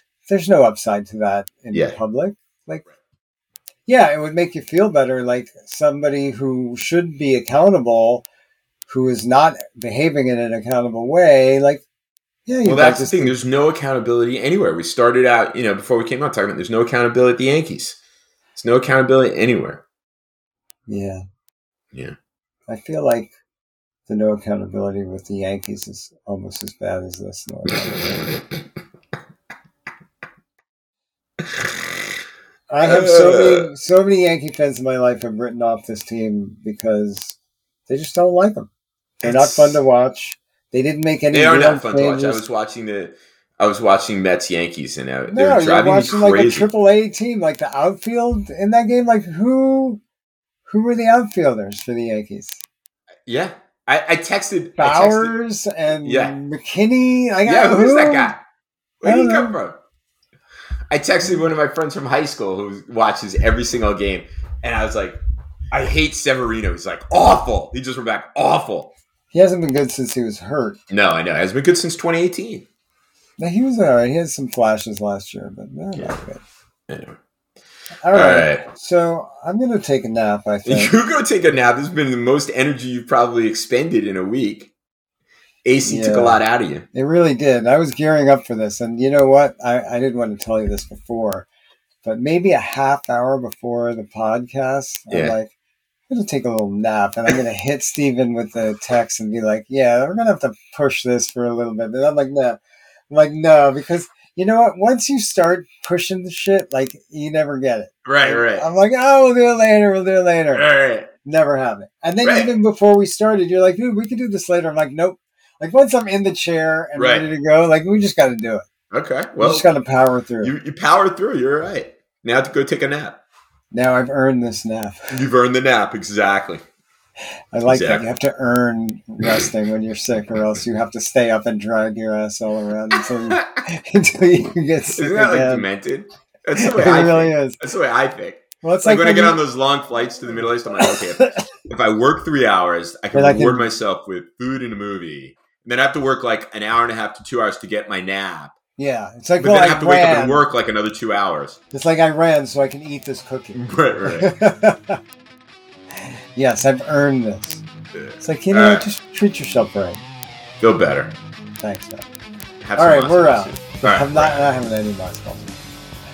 there's no upside to that in Yeah. public. Like, yeah, it would make you feel better, like somebody who should be accountable who is not behaving in an accountable way, like Yeah, you Well, that's the practice- thing. There's no accountability anywhere. We started out, you know, before we came out talking about there's no accountability at the Yankees. There's no accountability anywhere. Yeah. Yeah. I feel like the no accountability with the Yankees is almost as bad as this. No accountability. I have so many, so many Yankee fans in my life have written off this team because they just don't like them. They're not It's- fun to watch. They didn't make any. They are real not fun to watch. I changes. was watching the I was watching Mets Yankees and I, they No, were you're driving watching me like a crazy. triple A team, like the outfield in that game. Like who, who were the outfielders for the Yankees? yeah, I, I texted I texted- Bowers and Yeah. McKinney. I got, yeah, who's who? that guy? Where I did he don't come from? I texted one of my friends from high school who watches every single game, and I was like, "I hate Severino. He's like awful." He just went back awful. He hasn't been good since he was hurt. No, I know. It has been good since 2018. Now he was all right. He had some flashes last year, but no, Yeah. not good. Anyway. All All right. right. So I'm gonna take a nap. I You think. go take a nap. This has been the most energy you've probably expended in a week. AC took Yeah. a lot out of you. It really did. I was gearing up for this, and you know what? I, I didn't want to tell you this before, but maybe a half hour before the podcast, I'm Yeah. like, I'm gonna take a little nap, and I'm gonna hit Steven with the text and be like, "Yeah, we're gonna have to push this for a little bit." But I'm like, "No," I'm like, "No," because you know what? Once you start pushing the shit, like you never get it. Right, right. I'm like, "Oh, we'll do it later. We'll do it later." All right. never have it. And then Right. even before we started, you're like, dude, we can do this later. I'm like, nope. Like once I'm in the chair and Right. ready to go, like we just got to do it. Okay. we Well, just got to power through. you, you powered through. You're all right. Now to go take a nap. now I've earned this nap. You've earned the nap. Exactly. I like that Exactly. you have to earn resting when you're sick, or else you have to stay up and drag your ass all around until you, until you get sick Isn't that like again. demented? That's the way I it really think. is. That's the way I think. Well, it's Like, like, when I when get you- on those long flights to the Middle East, I'm like, okay, if- if I work three hours, I can But I can- reward myself with food and a movie. And then I have to work like an hour and a half to two hours to get my nap. yeah, it's like But well, then I I, have to wake up ran. and work like another two hours. It's like I ran so I can eat this cookie. Right, right. yes, I've earned this. Yeah. It's like you know, Alright. just treat yourself right. Feel better. Thanks. Man. Have All some right, we're out. muscles. All right, I'm we're not, out. I haven't any more.